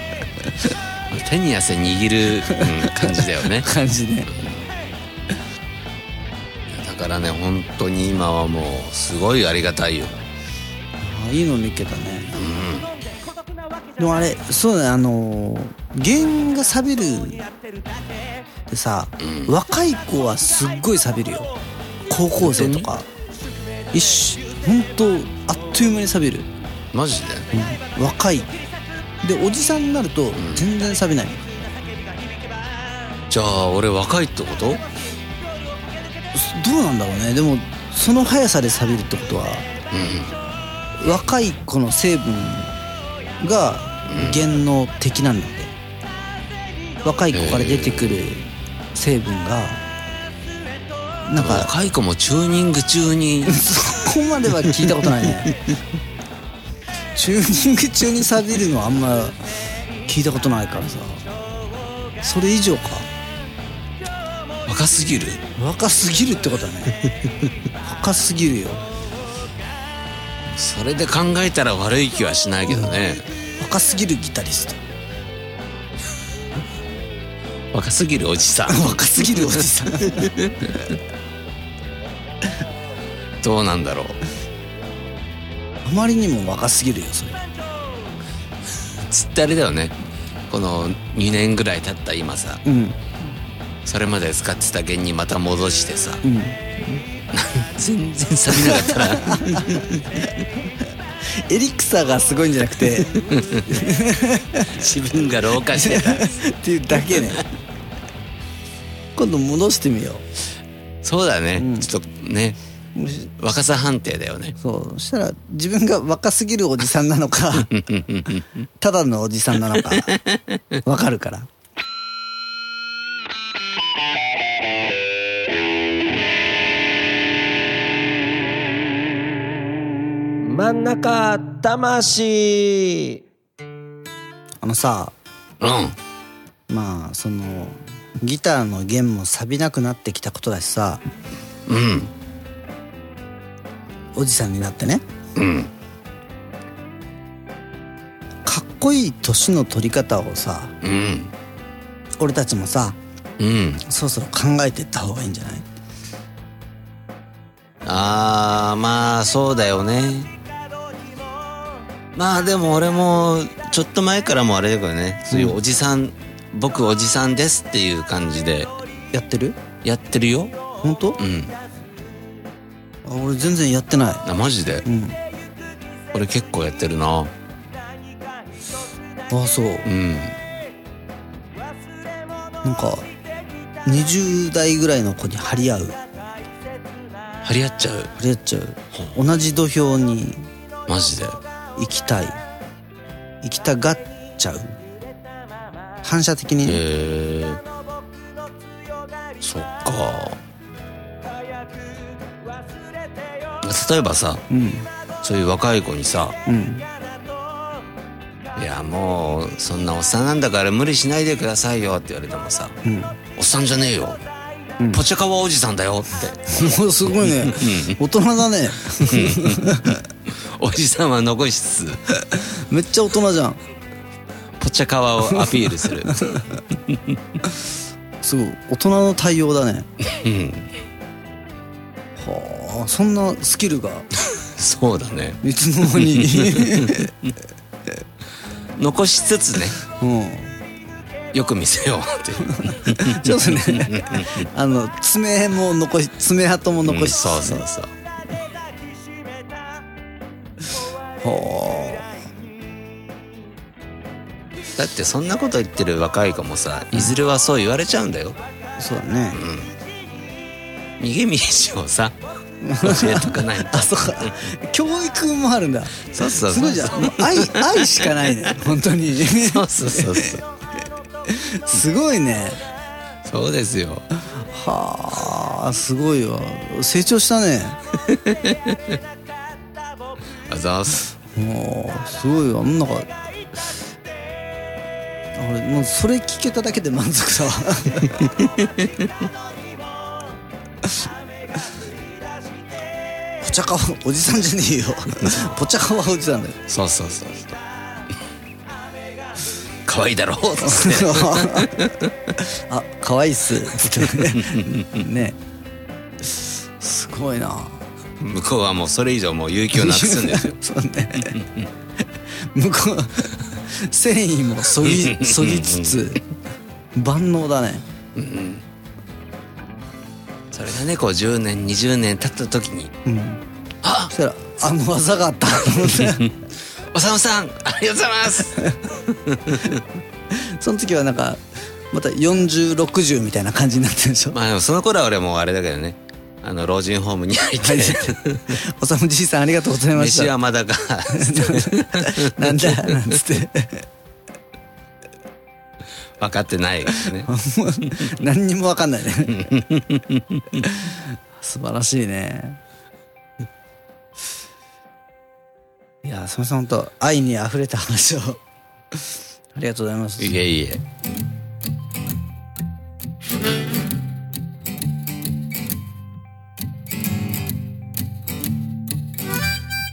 手に汗握る、うん感じだよね 感じでだからね本当に今はもうすごいありがたいよあいいの見っけたねでもあれそうだねあのー原因が錆びるってさ、若い子はすっごい錆びるよ高校生とか一瞬ほんとあっという間に錆びるマジで若いでおじさんになると全然錆びない、じゃあ俺若いってことどうなんだろうねでもその速さで錆びるってことは、若い子の成分が原能的なんだって、若い子から出てくる成分がなんか若い子もチューニング中にそこまでは聞いたことないねチューニング中に錆びるのはあんま聞いたことないからさそれ以上か若すぎる若すぎるってことだね若すぎるよそれで考えたら悪い気はしないけどね若すぎるギタリスト若すぎるおじさん若すぎるおじさん どうなんだろうあまりにも若すぎるよそれつってあれだよねこの2年ぐらい経った今さうんそれまで使ってた弦にまた戻してさ、ん全然錆びなかったらエリクサがすごいんじゃなくてっ自分が老化して たていうだけね今度戻してみよそうだね、ちょっとね若さ判定だよねうそうそしたら自分が若すぎるおじさんなのかただのおじさんなのかわかるから真ん中魂あのさうんまあそのギターの弦も錆びなくなってきたことだしさうんおじさんになってねうんかっこいい年の取り方をさうん俺たちもさうんそろそろ考えてった方がいいんじゃないあーまあそうだよねまあでも俺もちょっと前からもあれだけどねそういうおじさん、僕おじさんですっていう感じでやってるやってるよ本当うんあ俺全然やってないあマジでうん俺結構やってるなあそううんなんか20代ぐらいの子に張り合う張張り合っちゃうり合っちゃう同じ土俵にマジで行きたい行きたがっちゃう反射的にえー、そっか例えばさうんそういう若い子にさうん「いやもうそんなおっさんなんだから無理しないでくださいよ」って言われてもさうん「おっさんじゃねえよ」うんポチャカワおじさんだよって もうすごいね大人だねおじさんは残しつつめっちゃ大人じゃんポチャカワをアピー ルするすごい大人の対応だねうんはあそんなスキルがそうだねいつの間 に残しつつねうんよく見せようっていうちょっとねあの爪も残し爪痕も 残しつつねうんそうそうそうはだってそんなこと言ってる若い子もさいずれはそう言われちゃうんだよあそうだね逃げ道 をさ教えとかないとあそうか 教育もあるんだそうそうそうすごいじゃんもう愛愛しか ないね本当にそうそうそうそう すごいねそうですよはあすごいわ成長したねあざーすもうすごいわなんか俺もうそれ聞けただけで満足だわポチャカワおじさんじゃねえよポチャカワおじさんだよ そうそうそうそう可愛いだろうっつってあ可愛いっすつってねすごいな向こうはもうそれ以上もう勇気をなくすんで すよそうね向こう繊維もそぎそぎつつ万能だねそれがねこう10年20年経った時にそしたらあの技があった 「おさむさんありがとうございますその時はなんかまた4060みたいな感じになってるでし」ょまあでもその頃は俺もうあれだけどねあの老人ホームに入っておさむじいさんありがとうございまし 飯はたまだか なんだなんつって分かってないですねもう 何にも分かんないね素晴らしいねいやすみません本当愛にあふれた話をありがとうございますいえいえ